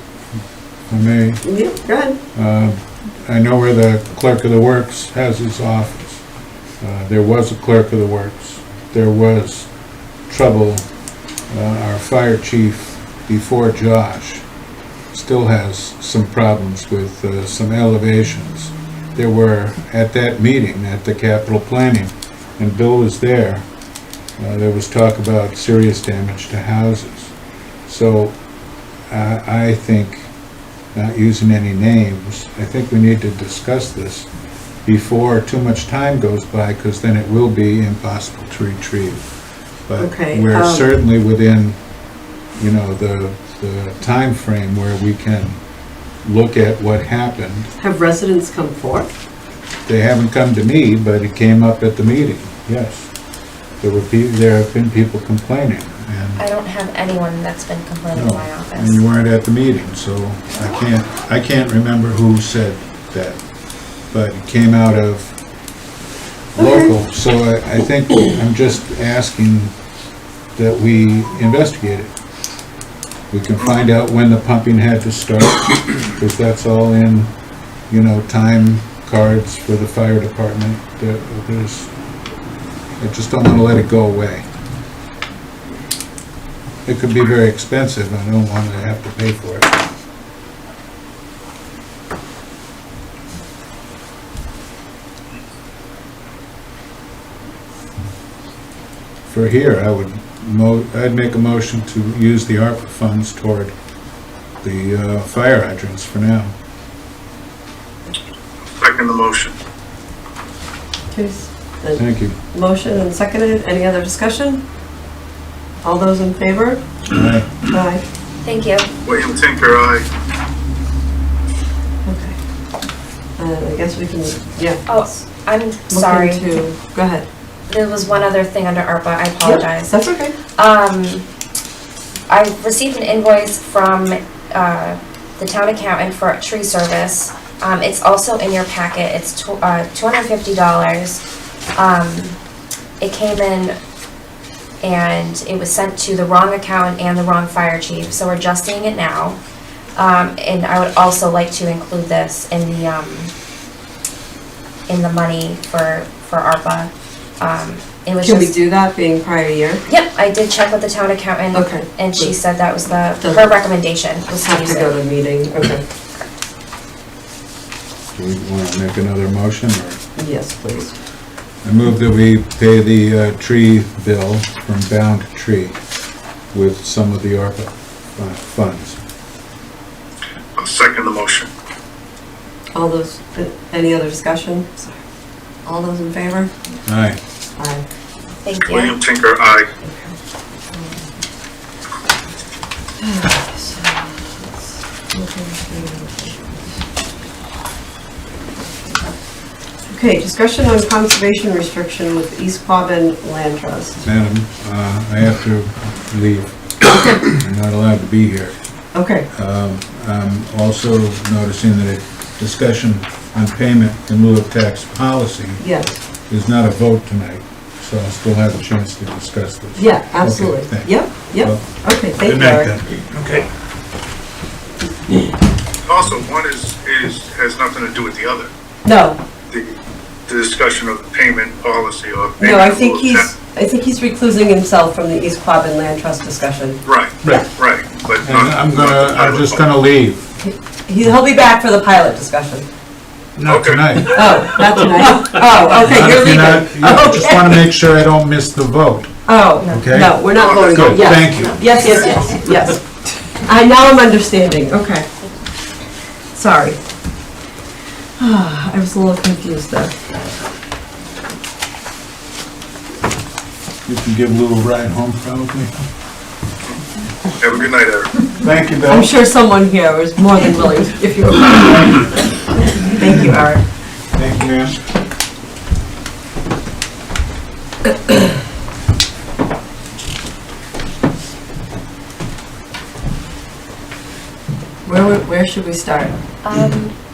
For me, Yeah, go ahead. uh, I know where the clerk of the works has his office. Uh, There was a clerk of the works. There was trouble. Uh, Our fire chief before Josh still has some problems with uh, some elevations. There were, at that meeting, at the capital planning, and Bill was there, uh, there was talk about serious damage to houses. So I I think not using any names, I think we need to discuss this before too much time goes by, because then it will be impossible to retrieve. But Okay, we're um, certainly within, you know, the, the timeframe where we can look at what happened. Have residents come forth? They haven't come to me, but it came up at the meeting, yes. There were people, there have been people complaining, and, I don't have anyone that's been complaining in my no, and you office. weren't at the meeting, so I can't, I can't remember who said that. But it came out of local, so I, I think I'm just asking that we investigate it. We can find out when the pumping had to start, because that's all in, you know, time cards for the fire department. There- There's, I just don't want to let it go away. It could be very expensive, I don't want to have to pay for it. For here, I would, mo- I'd make a motion to use the ARPA funds toward the uh, fire hydrants for now. Second the motion. Please. The Thank you. motion and seconded, any other discussion? All those in favor? Aye. Aye. Thank you. William Tinker, aye. Okay. Uh, I guess we can, yeah. Oh, I'm look sorry. into- Go ahead. There was one other thing under ARPA, I apologize. That's okay. Um, I received an invoice from, uh, the town accountant for a tree service. Um, it's also in your packet, it's tw- uh, two hundred and fifty dollars. Um, it came in and it was sent to the wrong account and the wrong fire chief, so we're adjusting it now. Um, and I would also like to include this in the, um, in the money for, for ARPA. Um, it was Can we just- do that being prior year? Yep, I did check with the town accountant. Okay. And she Good. said that was the, Doesn't- her recommendation was Just to have use to go it. to the meeting, okay. Do we want to make another motion? or- Yes, please. I move that we pay the uh, tree bill from Bound Tree with some of the ARPA fu- funds. I'll second the motion. All those, uh, any other discussion? Sorry. All those in favor? Aye. Aye. Thank you. William Tinker, aye. So, let's look into- Okay, discussion on conservation restriction with East Quabbin Land Trust. Madam, uh, I have to leave. I'm not allowed to be here. Okay, Um, I'm also noticing that a discussion on payment in lieu of tax policy yes, is not a vote tonight, so I'll still have a chance to discuss this. yeah, absolutely. Okay, thank you. Yep, yep, Well, okay, thank Good you, night, Eric. then. Okay. Also, one is, is, has nothing to do with the other. No, The, the discussion of the payment policy or. no, I payment think rules. he's, I think he's reclusing himself from the East Quabbin Land Trust discussion. Right, Right. right, but. And not- I'm gonna, I'm just gonna leave. He- He'll be back for the pilot discussion. Not Okay. tonight. Oh, not tonight? Oh, okay, you're If leaving. not- yeah, I just Okay. wanna make sure I don't miss the vote. Oh, Okay. no, we're not voting, Good, yes. thank you. Yes, yes, yes, yes. I, now I'm understanding, okay. Sorry. I was a little confused there. You can give a little ride home probably. Have a good night, Eric. Thank you, I'm Bill. sure someone here was more than willing, if you were. Thank you, Eric. Thank you, ma'am. Where, we- where should we start? Um, Um,